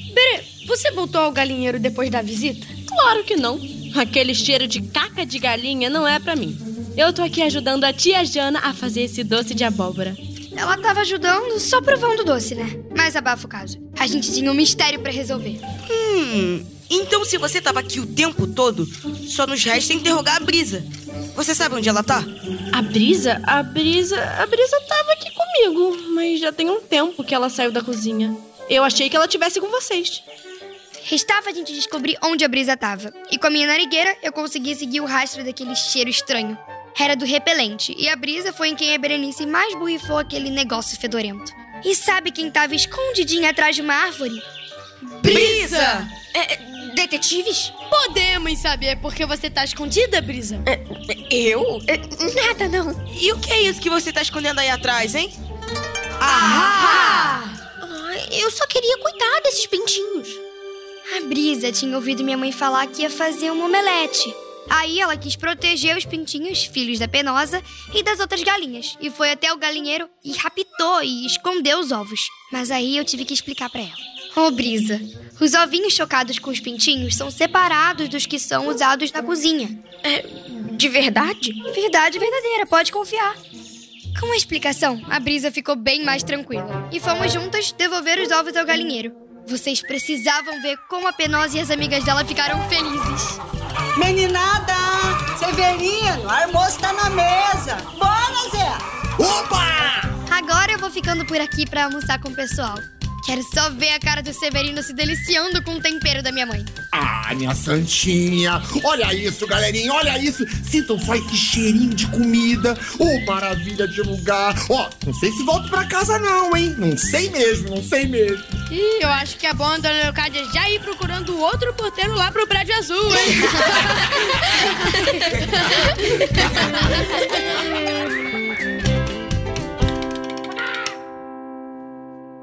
Berê, você voltou ao galinheiro depois da visita? Claro que não. Aquele cheiro de caca de galinha não é pra mim. Eu tô aqui ajudando a tia Jana a fazer esse doce de abóbora. Ela tava ajudando, só provando o doce, né? Mas abafa o caso. A gente tinha um mistério pra resolver. Hum, então se você tava aqui o tempo todo, só nos resta interrogar a Brisa. Você sabe onde ela tá? A Brisa? A Brisa. A Brisa tava aqui comigo, mas já tem um tempo que ela saiu da cozinha. Eu achei que ela tivesse com vocês. Restava a gente descobrir onde a brisa tava. E com a minha narigueira, eu conseguia seguir o rastro daquele cheiro estranho. Era do repelente, e a brisa foi em quem a Berenice mais borrifou aquele negócio fedorento. E sabe quem tava escondidinha atrás de uma árvore? Brisa! Detetives? Podemos saber porque você tá escondida, Brisa. Eu? É, Nada, não. E o que é isso que você tá escondendo aí atrás, hein? Ai, eu só queria cuidar desses pintinhos. A brisa tinha ouvido minha mãe falar que ia fazer um omelete. Aí ela quis proteger os pintinhos, filhos da penosa, e das outras galinhas. E foi até o galinheiro e raptou e escondeu os ovos. Mas aí eu tive que explicar pra ela. Ô, Brisa, os ovinhos chocados com os pintinhos são separados dos que são usados na cozinha. É, De verdade? Verdade verdadeira, pode confiar. Com a explicação, a Brisa ficou bem mais tranquila. E fomos juntas devolver os ovos ao galinheiro. Vocês precisavam ver como a Penosa e as amigas dela ficaram felizes. Meninada! Severino, o almoço tá na mesa! Bora, Zé! Opa! Agora eu vou ficando por aqui pra almoçar com o pessoal. Quero só ver a cara do Severino se deliciando com o tempero da minha mãe. Ah, minha santinha! Olha isso, galerinha, olha isso! Sintam só esse cheirinho de comida! Oh, maravilha de lugar! Ó, não sei se volto pra casa não, hein? Não sei mesmo, não sei mesmo. Ih, eu acho que é bom a dona Leocádia já ir procurando outro porteiro lá pro prédio azul, hein?